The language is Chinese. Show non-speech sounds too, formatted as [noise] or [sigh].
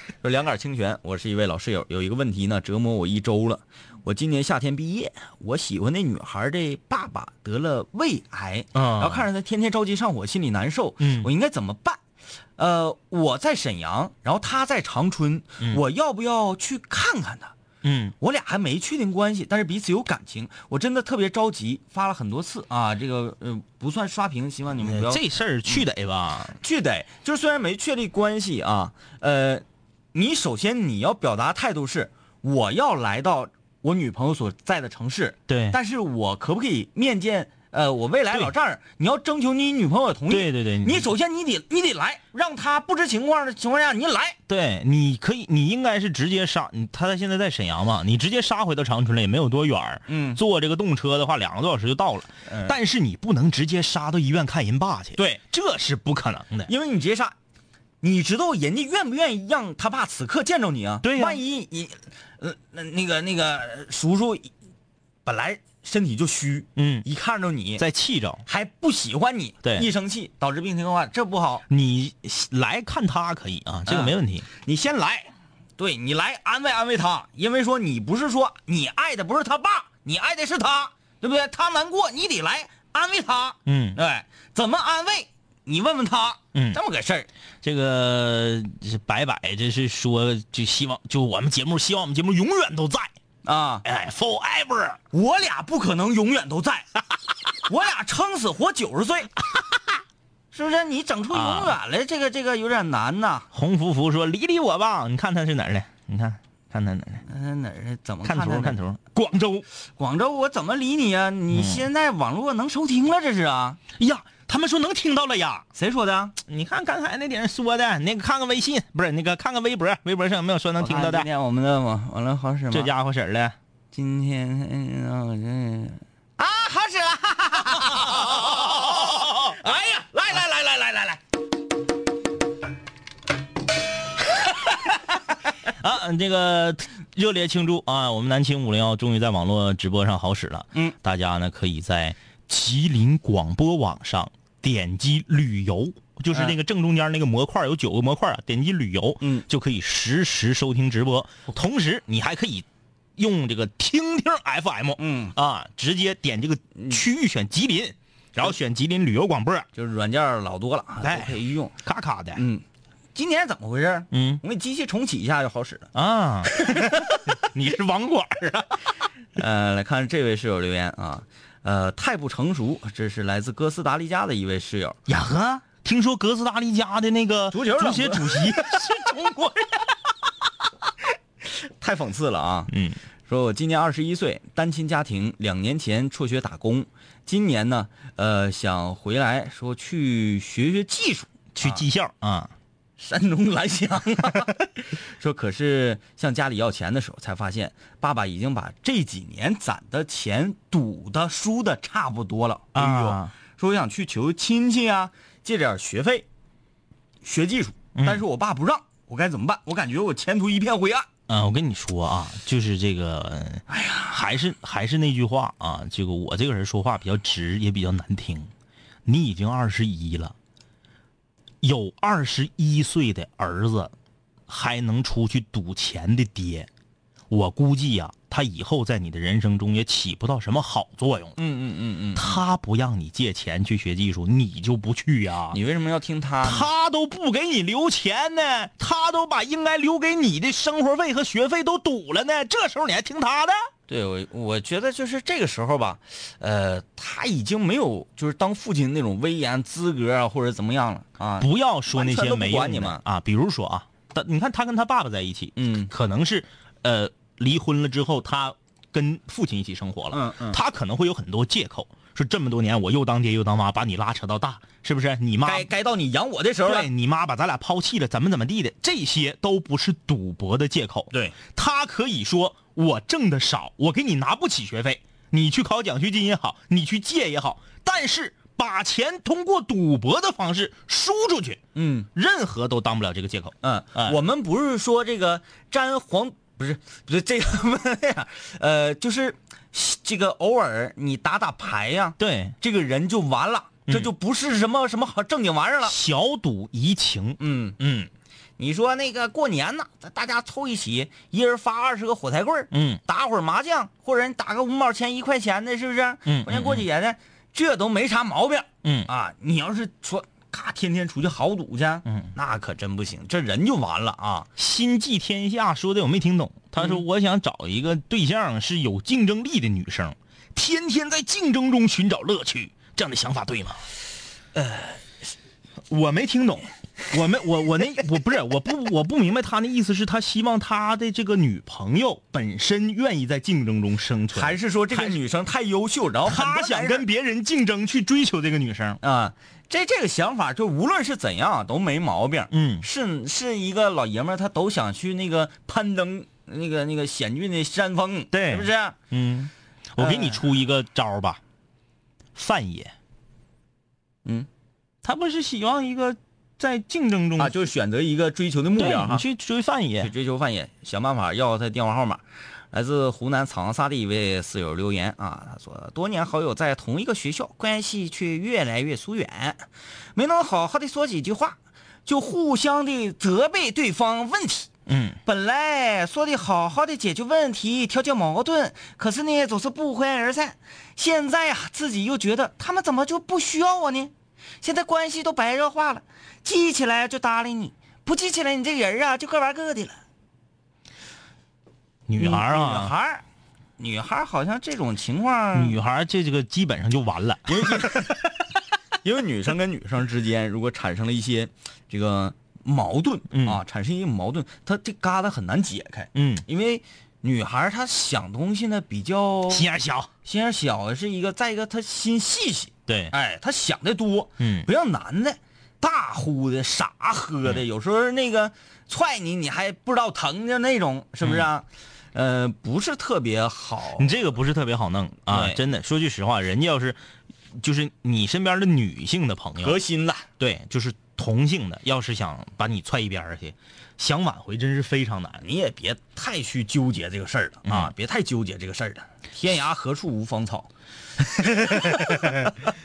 说两杆清泉，我是一位老室友，有一个问题呢折磨我一周了，我今年夏天毕业，我喜欢那女孩的爸爸得了胃癌，啊然后看着他天天着急上火，心里难受，嗯我应该怎么办？呃，我在沈阳，然后他在长春，我要不要去看看他？嗯，我俩还没确定关系，但是彼此有感情。我真的特别着急，发了很多次啊，这个呃不算刷屏，希望你们不要嗯嗯这事儿去得吧？去得，就是虽然没确立关系啊，呃，你首先你要表达态度是我要来到我女朋友所在的城市，对但是我可不可以面见呃我未来对老丈人？你要征求你女朋友的同意，对对对你首先你得你得来，让她不知情况的情况下你来，对，你可以，你应该是直接杀，你他现在在沈阳嘛，你直接杀回到长春了，也没有多远儿嗯坐这个动车的话，两个多小时就到了。嗯但是你不能直接杀到医院看人爸去，，对，这是不可能的。因为你直接杀，你知道人家愿不愿意让他爸此刻见着你啊？对呀万一你，呃，那那个那个叔叔本来身体就虚，嗯，一看着你在气着，还不喜欢你，对一生气导致病情恶化，这不好。你来看他可以啊，这个嗯没问题。你先来，对你来安慰安慰他，因为说你不是说你爱的不是他爸，你爱的是他，对不对？他难过，你得来安慰他。嗯对，怎么安慰？你问问他，嗯这么个事儿。这个白白这是说，就希望就我们节目，希望我们节目永远都在，啊，哎，forever。我俩不可能永远都在， [laughs] 我俩撑死活九十岁，是不是？你整出永远来，这个这个有点难呐。红福福说：“理理我吧，你看他是哪儿的？你看，看他哪儿的？嗯、哪儿怎么看看图，看图？图，广州。广州，我怎么理你啊？你现在网络能收听了，这是啊？嗯哎呀，他们说能听到了呀。谁说的啊？你看刚才那顶上说的，那个看看微信，不是那个看看微博，微博上有没有说能听到我看的今？天我们的网网络好使吗？这家伙婶儿的，今天，嗯，我这啊，好使了！哈哈哈哈哈哈哎呀，来来来来来来来， [laughs] 啊，这个热烈庆祝啊！我们南青五零幺终于在网络直播上好使了。嗯，大家呢可以在吉林广播网上点击旅游，就是那个正中间那个模块有九个模块啊，点击旅游，嗯就可以实时收听直播。同时，你还可以用这个听听 FM，嗯啊，直接点这个区域选吉林，然后选吉林旅游广播，就是软件儿老多了，哎都可以用。咔咔的，嗯，今年怎么回事？嗯 [laughs] 我给机器重启一下就好使了。啊，你是网管儿啊？呃，来看这位室友留言啊，呃，太不成熟，这是来自哥斯达黎加的一位室友。呀呵，听说哥斯达黎加的那个足球足协主席 [laughs] 是中国人。太讽刺了啊！嗯，说我今年二十一岁，单亲家庭，两年前辍学打工，今年呢，呃，想回来说去学学技术，去技校啊，山东蓝翔、 [laughs] 啊。说可是向家里要钱的时候，才发现爸爸已经把这几年攒的钱赌的输的差不多了。哎呦，啊说我想去求亲戚啊，借点学费，学技术，但是我爸不让。我该怎么办？我感觉我前途一片灰暗。嗯、我跟你说啊，就是这个，哎呀，还是还是那句话啊，这个我这个人说话比较直，也比较难听。你已经二十一了，有二十一岁的儿子，还能出去赌钱的爹，我估计呀、他以后在你的人生中也起不到什么好作用。嗯嗯嗯嗯。他不让你借钱去学技术，你就不去呀、啊你为什么要听他呢？他都不给你留钱呢，他都把应该留给你的生活费和学费都堵了呢，这时候你还听他的？对我，我觉得就是这个时候吧，呃，他已经没有就是当父亲那种威严资格啊，或者怎么样了啊。不要说那完全些都不没管用你的们啊，比如说啊，他你看他跟他爸爸在一起，嗯可能是呃离婚了之后，他跟父亲一起生活了，嗯嗯他可能会有很多借口，说这么多年我又当爹又当妈，把你拉扯到大，是不是？你妈该该到你养我的时候了对。啊你妈把咱俩抛弃了，怎么怎么地的，这些都不是赌博的借口。对，他可以说我挣的少，我给你拿不起学费，你去考奖学金也好，你去借也好，但是把钱通过赌博的方式输出去，嗯任何都当不了这个借口。嗯，哎我们不是说这个沾黄不是不是这个 [laughs] 呃，就是这个偶尔你打打牌呀、对，这个人就完了，嗯这就不是什么什么好正经玩意儿了。小赌怡情。嗯，嗯你说那个过年呢，咱大家凑一起，一人发二十个火柴棍儿，嗯，打会儿麻将，或者你打个五毛钱、一块钱的，是不是？嗯过年过节的，这都没啥毛病嗯啊。你要是说咔天天出去豪赌去，嗯，那可真不行，这人就完了啊。心系天下说的我没听懂，他嗯说我想找一个对象是有竞争力的女生，天天在竞争中寻找乐趣，这样的想法对吗？呃，我没听懂，我没我我那我不是我不我不明白他那意思是，他希望他的这个女朋友本身愿意在竞争中生存，还是说这个女生太优秀，然后很多他想男跟人别人竞争去追求这个女生？啊，这这个想法就无论是怎样啊都没毛病。嗯是是一个老爷们儿，他都想去那个攀登那个那个险峻的山峰，对是不是？嗯，我给你出一个招儿吧，范爷。嗯，他不是希望一个在竞争中啊，就是选择一个追求的目对标哈你。去追范去爷。追求范爷，想办法要他电话号码。来自湖南长沙的一位室友留言啊，他说多年好友在同一个学校，关系却越来越疏远，没能好好的说几句话，就互相的责备对方问题。嗯，本来说的好好的解决问题、调解矛盾，可是呢总是不欢而散。现在呀、自己又觉得他们怎么就不需要我呢？现在关系都白热化了，记起来就搭理你，不记起来你这人啊就各玩各的了。女孩儿女啊，孩儿，女孩儿好像这种情况，女孩儿这这个基本上就完了。因为女生跟女生之间如果产生了一些这个矛盾、嗯啊，产生一些矛盾，她这疙瘩很难解开，嗯，因为女孩儿她想东西呢比较嗯心眼儿小。心眼儿小是一个，再一个她心细细，对，哎，她想的多，嗯不像男的。大呼的、傻喝的，有时候那个踹你，你还不知道疼的那种，是不是啊？呃，不是特别好。你这个不是特别好弄啊，对真的。说句实话，人家要是就是你身边的女性的朋友，心了，对，就是同性的，要是想把你踹一边儿去，想挽回真是非常难。你也别太去纠结这个事儿了啊，嗯别太纠结这个事儿了。天涯何处无芳草？